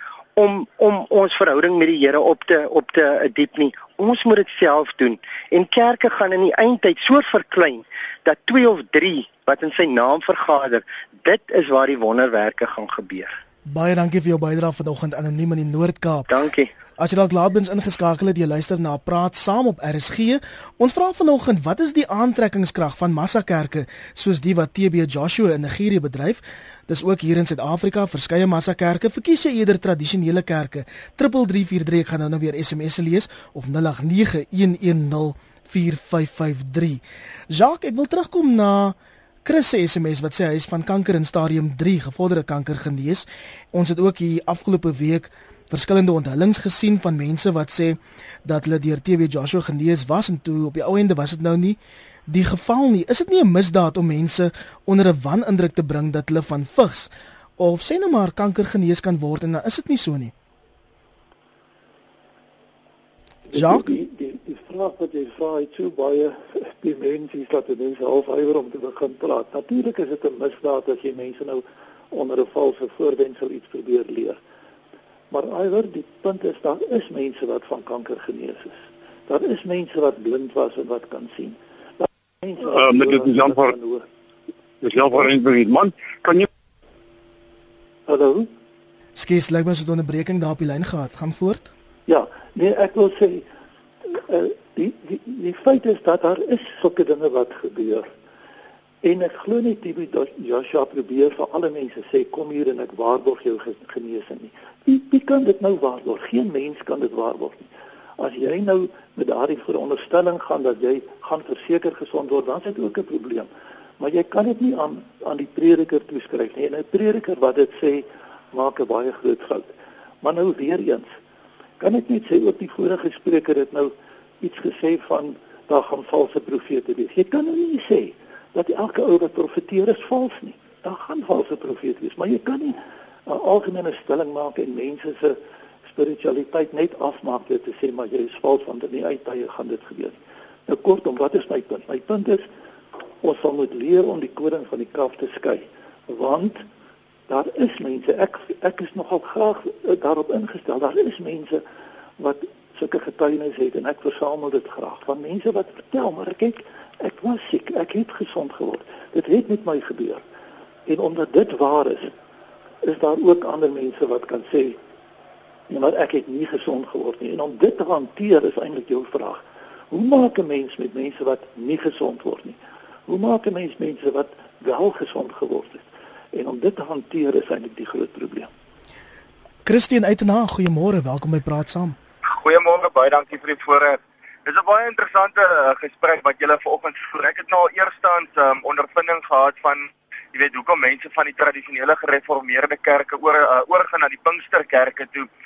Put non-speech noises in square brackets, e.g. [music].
om om ons verhouding met die Here op te op te diep nie. Ons moet dit self doen. En kerke gaan in die eindtyd so verklein dat 2 of 3 wat in sy naam vergader, dit is waar die wonderwerke gaan gebeur. Baie dankie vir jou bydrae vanoggend anoniem in die Noord-Kaap. Dankie. As jy dalk laatbens ingeskakel het, jy luister na Praat Saam op RSG. Ons vra vanoggend, wat is die aantrekkingskrag van massakerke soos die wat TB Joshua in Nigerië bedryf? Dis ook hier in Suid-Afrika verskeie massakerke. Verkies jy eerder tradisionele kerke? 3343 ek gaan nou nou weer SMS'e lees of 0891104553. Jacques, ek wil terugkom na Chris se SMS wat sê hy is van kanker in stadium 3 gevorderde kanker genees. Ons het ook hier afgelope week verskillende onthullings gesien van mense wat sê dat hulle deur TB Joshua genees was en toe op die ou ende was dit nou nie die geval nie. Is dit nie 'n misdaad om mense onder 'n wanindruk te bring dat hulle van vigs of sê nou maar kanker genees kan word en dan is dit nie so nie? Jacques, die, die, die vraag wat jy vra het so baie [laughs] die mense is dat mense half huiwer om te begin praat. Natuurlik is dit 'n misdaad as jy mense nou onder 'n valse voorwendsel iets probeer leer. Maar iwer die punt is daar is mense wat van kanker genees is. Daar is mense wat blind was en wat kan sien. Daar is mense uh, met dit is Jan van Dis van Rensburg. Man, kan jy Hallo? Skies, lyk my so 'n onderbreking daar op die lyn gehad. Gaan voort. Ja, nee, ek wil sê uh, die, die die feit is dat daar is sulke dinge wat gebeur. En ek glo nie die Joshua probeer vir alle mense sê kom hier en ek waarborg jou genesing nie. Wie wie kan dit nou waarborg? Geen mens kan dit waarborg nie. As jy nou met daardie veronderstelling gaan dat jy gaan verseker gesond word, dan is dit ook 'n probleem. Maar jy kan dit nie aan aan die prediker toeskryf nie. En 'n prediker wat dit sê, maak 'n baie groot fout. Maar nou weer eens, kan ek net sê ook die vorige spreker het nou iets gesê van daar gaan valse profete wees. Jy kan nou nie sê dat elke ou wat profeteer is vals nie. Daar gaan valse profete wees, maar jy kan nie 'n algemene stelling maak en mense se spiritualiteit net afmaak deur te sê maar jy is vals want in die uittye gaan dit gebeur. Nou kortom, wat is my punt? My punt is ons sal moet leer om die koring van die kalf te skei want daar is mense ek ek is nogal graag eh, daarop ingestel daar is mense wat sulke getuienis het en ek versamel dit graag van mense wat vertel maar ek het, ek was siek ek het gesond geword. Dit het met my gebeur. En omdat dit waar is is daar ook ander mense wat kan sê nee maar ek het nie gesond geword nie. En om dit te hanteer is eintlik jou vraag. Hoe maak 'n mens met mense wat nie gesond word nie? Hoe maak 'n mens mense wat wel gesond geword het? En om dit te hanteer is eintlik die groot probleem. Christian Uitena, goeiemôre, welkom by Praat Saam. Goeiemôre, baie dankie vir die voorreg. Dis 'n baie interessante uh, gesprek wat julle vanoggend voer. Ek het nou al eerstens um, ondervinding gehad van jy weet hoekom mense van die tradisionele gereformeerde kerke oor uh, oorgaan na die Pinksterkerke toe.